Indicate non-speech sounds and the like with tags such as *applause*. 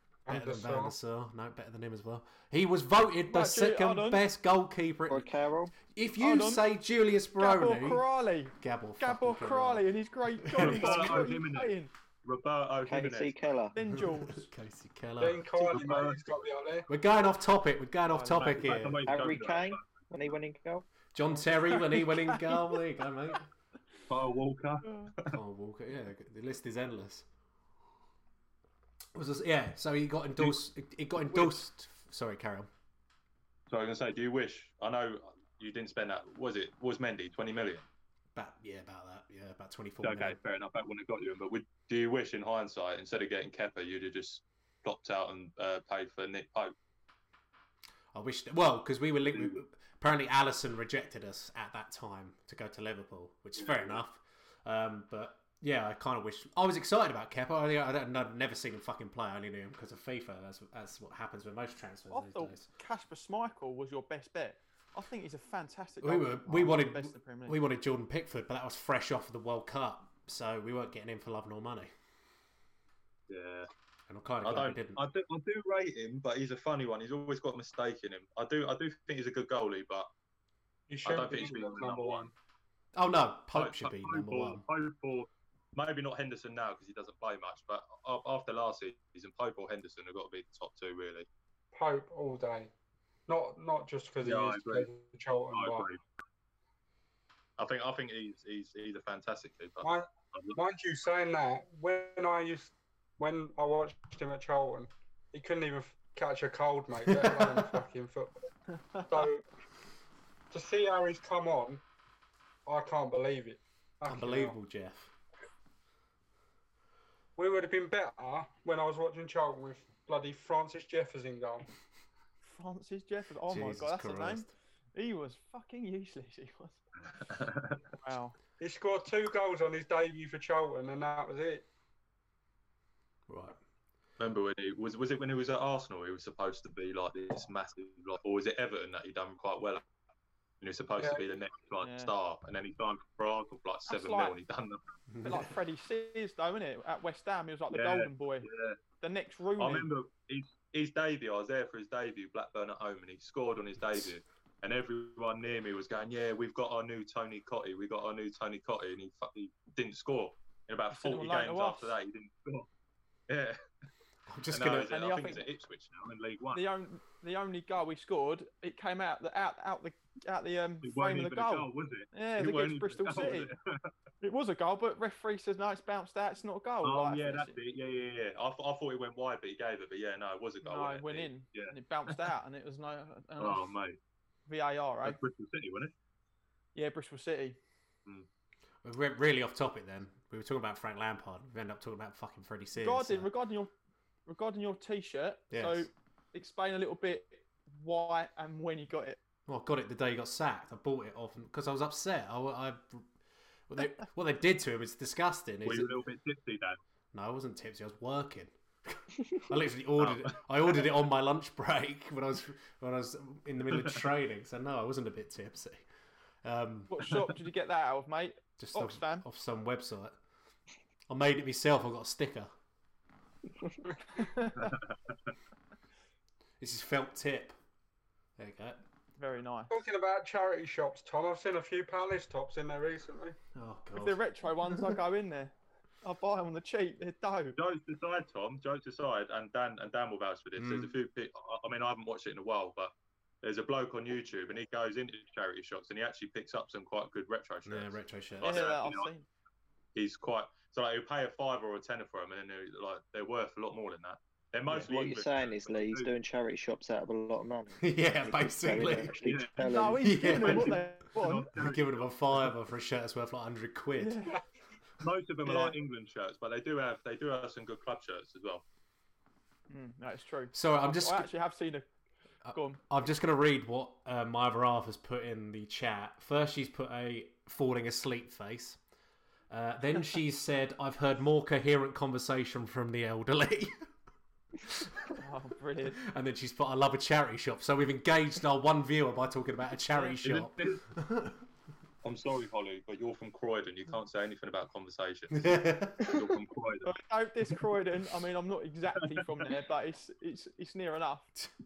better than Van der Anderson. Sar. No, better than him as well. He was voted the Right, Ju- hold second on. best goalkeeper. Or a in- Carroll. If you hold on. say Julius Gabor Baroni, Crowley, Gabor, Gabor fucking *laughs* Crowley, and his great goal. Roberto Jimenez. Roberto KC Jimenez. Keller. *laughs* Then Jules. Casey Keller. Dean Kiley, Superb. mate, he's got me on there. We're going off topic. We're going off Back- topic back here. on what you Harry talked about. Kane when he went in goal. John Terry when he went in *laughs* Harry Kane. goal. There you go, mate. Kyle Walker. Oh, Walker. Yeah, the list is endless. Was this, yeah, so he got endorsed. It got endorsed. Sorry, carry on. So I was gonna say, do you wish? I know you didn't spend that. Was it? Was Mendy twenty million? About yeah, about that. Yeah, about twenty four. Okay, fair enough. That wouldn't have got you. in, But would, do you wish, in hindsight, instead of getting Kepper, you'd have just plopped out and uh, paid for Nick Pope? I wish. Well, because we were linked. with- Mm. Apparently, Allison rejected us at that time to go to Liverpool, which is fair enough. Um, but yeah, I kind of wish. I was excited about Kepa. I, I don't, I've never seen him fucking play. I only knew him because of FIFA. That's that's what happens with most transfers I these thought days. Casper Schmeichel was your best bet. I think he's a fantastic. We were- goalkeeper, we one of wanted- the best in the Premier League. We wanted Jordan Pickford, but that was fresh off the World Cup, so we weren't getting him for love nor money. Yeah. And I'm kind I of glad we don't. didn't. I do. I do rate him, but he's a funny one. He's always got a mistake in him. I do. I do think he's a good goalie, but He I don't should think be he's been England's number one. Oh no, Pope Like, should be Pope number or- one. Pope or maybe not Henderson now because he doesn't play much. But a- after last season, Pope or Henderson have got to be the top two really. Pope all day. Not not just because Yeah, I he is agree. playing for Charlton. I but- agree. I think. I think he's he's he's a fantastic keeper. Mind, mind you, saying that, when I used when I watched him at Charlton, he couldn't even f- catch a cold, mate. Let alone fucking football. So to see how he's come on, I can't believe it. Fucking hell. Unbelievable, Jeff. We would have been better when I was watching Charlton with bloody Francis Jeffers in goal. Francis Jeffers. Oh Jesus my god, that's his Christ. name. He was fucking useless. He was. *laughs* wow. He scored two goals on his debut for Charlton, and that was it. Right. Remember when he was was it when he was at Arsenal? He was supposed to be like this massive, like, or was it Everton that he done quite well? at? And he was supposed to Yeah. be the next like Yeah. star, and then he signed for Arsenal for like seven like- mil, and he done the. A bit like Freddie Sears, though, isn't it? At West Ham, he was like the Yeah, golden boy, Yeah. the next Rooney. I remember his, his debut. I was there for his debut, Blackburn at home, and he scored on his debut. And everyone near me was going, "Yeah, we've got our new Tony Cotty. We got our new Tony Cotty," and he, fu- he didn't score. In about He said it forty all later games on. after that, he didn't score. Yeah, *laughs* I'm just and now gonna. he's at- And I the- I think he's think- at Ipswich now in League One. the only the only goal we scored, it came out the out out the out the um It frame weren't of the even goal. a goal, was it? Yeah, it It was weren't even against a Bristol goal, was City. it? It was a goal, but referee says no, it's bounced out. It's not a goal. Oh Like, yeah, it's- that's it. Yeah, yeah, yeah. I, th- I thought it went wide, but he gave it. But yeah, no, it was a goal. No, wasn't it went He- in Yeah. and it bounced out, and it was no. and it *laughs* Oh was mate, VAR, right? that's Bristol City, wasn't it? eh? Yeah, Bristol City. We're re- really off topic then. We were talking about Frank Lampard. We end up talking about fucking Freddie Sears. Regarding so- regarding your regarding your T-shirt. So Yes. explain a little bit why and when you got it. Well, I got it the day he got sacked. I bought it off because I was upset. I, I what *laughs* they what they did to him is disgusting. Were Is you a it, little bit tipsy, Dan? no, I wasn't tipsy. I was *laughs* working. I literally ordered Oh. it. I ordered it on my lunch break when I was when I was in the middle of training. So no, I wasn't a bit tipsy. Um, What shop did you get that out *laughs* of, mate? just off, Oxfam. off some website. I made it myself. I got a sticker. This is felt tip. There you go. Very nice. Talking about charity shops, Tom, I've seen a few Palace tops in there recently. Oh If god. they're retro ones, I go in there. I buy them on the cheap. They're dope. Jokes aside, Tom. Jokes aside, and Dan and Dan will vouch for this. There's Mm. a few. pe- I I mean, I haven't watched it in a while, but there's a bloke on YouTube, and he goes into charity shops, and he actually picks up some quite good retro shirts. Yeah, retro shirts. Yeah, Like that, I've you know, seen. He's quite so like he'll pay a fiver or a tenner for them, and then they're, like they're worth a lot more than that. They're mostly What you're English saying shirts, is, but Lee, he's they do- doing charity shops out of a lot of *laughs* money. *laughs* yeah, So basically. he's actually Yeah. telling- No, he's giving Yeah. them *laughs* what they want. I'm giving them a fiver for a shirt that's worth like hundred quid. Yeah. Most of them Yeah. are like England shirts, but they do have they do have some good club shirts as well. Mm, no, it's true. So I'm just Uh, I actually have seen a. Go on. I'm just gonna read what uh, my other half has put in the chat. First, she's put a falling asleep face. Uh, *laughs* then she said, "I've heard more coherent conversation from the elderly," Oh, brilliant. *laughs* and then she's put, "I love a charity shop." So we've engaged our one viewer by talking about a charity Isn't shop. *laughs* this- I'm sorry, Holly, but you're from Croydon. You can't say anything about conversation. you're from Croydon. But Don't diss Croydon. I mean, I'm not exactly from there, but it's it's it's *laughs* near enough.